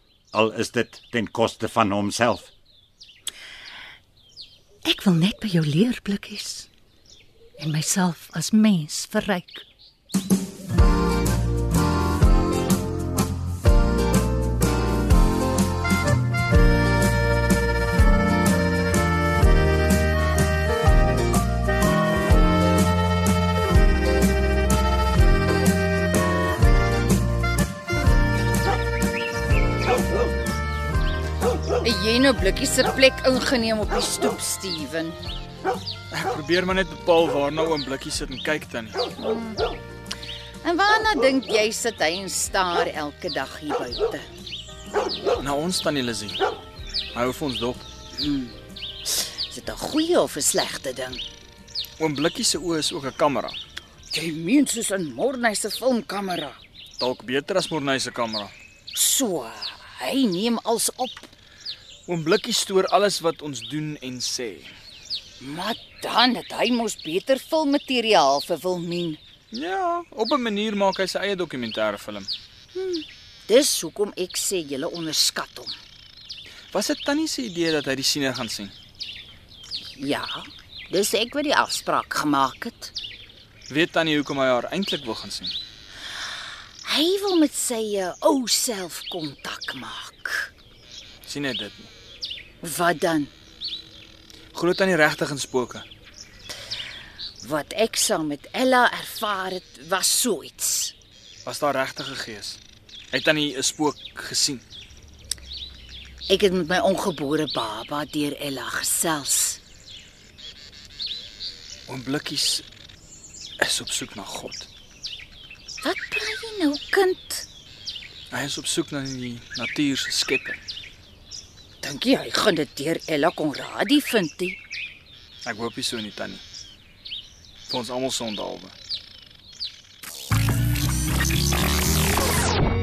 al is dit ten koste van homself. Ek wil net by jou leer blikkies en myself as mens verryk. nou blikkies se plek ingeneem op die stoep, Steven. Ek probeer maar net bepaal waarna oom Blikkie sit en kyk tannie. En waarna dink jy sit hy en staar elke dag hier buite? Na ons tannie Lizzie. Hou vir ons dop. Is dit 'n goeie of 'n slegte ding? Oom Blikkie se oë is ook 'n kamera. Jy meen soos 'n Morney se filmkamera. Dalk beter as Morney se kamera. So, hy neem als op. Oom Blikkie stoor alles wat ons doen en sê. Maar dan het hy mos beter filmmateriaal vir Wilmien. Ja, op 'n manier maak hy sy eie dokumentêre film. Dis hoekom ek sê jy onderskat hom. Was dit tannie se idee dat hy die siener gaan sien? Ja, dis ek wat die afspraak gemaak het. Weet tannie hoekom hy haar eintlik wil gaan sien? Hy wil met sy eh, ou self kontak maak. sien hy dit nie? Wat dan? Glo tannie regtig in spooke? Wat ek saam met Ella ervaar het, was so iets. Was daar regtig 'n gees? Het tannie 'n spook gesien? Ek het met my ongebore baba deur Ella gesels. Oom Blikkies is op soek na God. Wat praat jy nou, kind? Hy is op soek na die natuur se skepper. Dink jy hy gaan dit deur Ella Konradi vind nie? Ek hoop hy so nie tannie. Vir ons almal sondehalwe.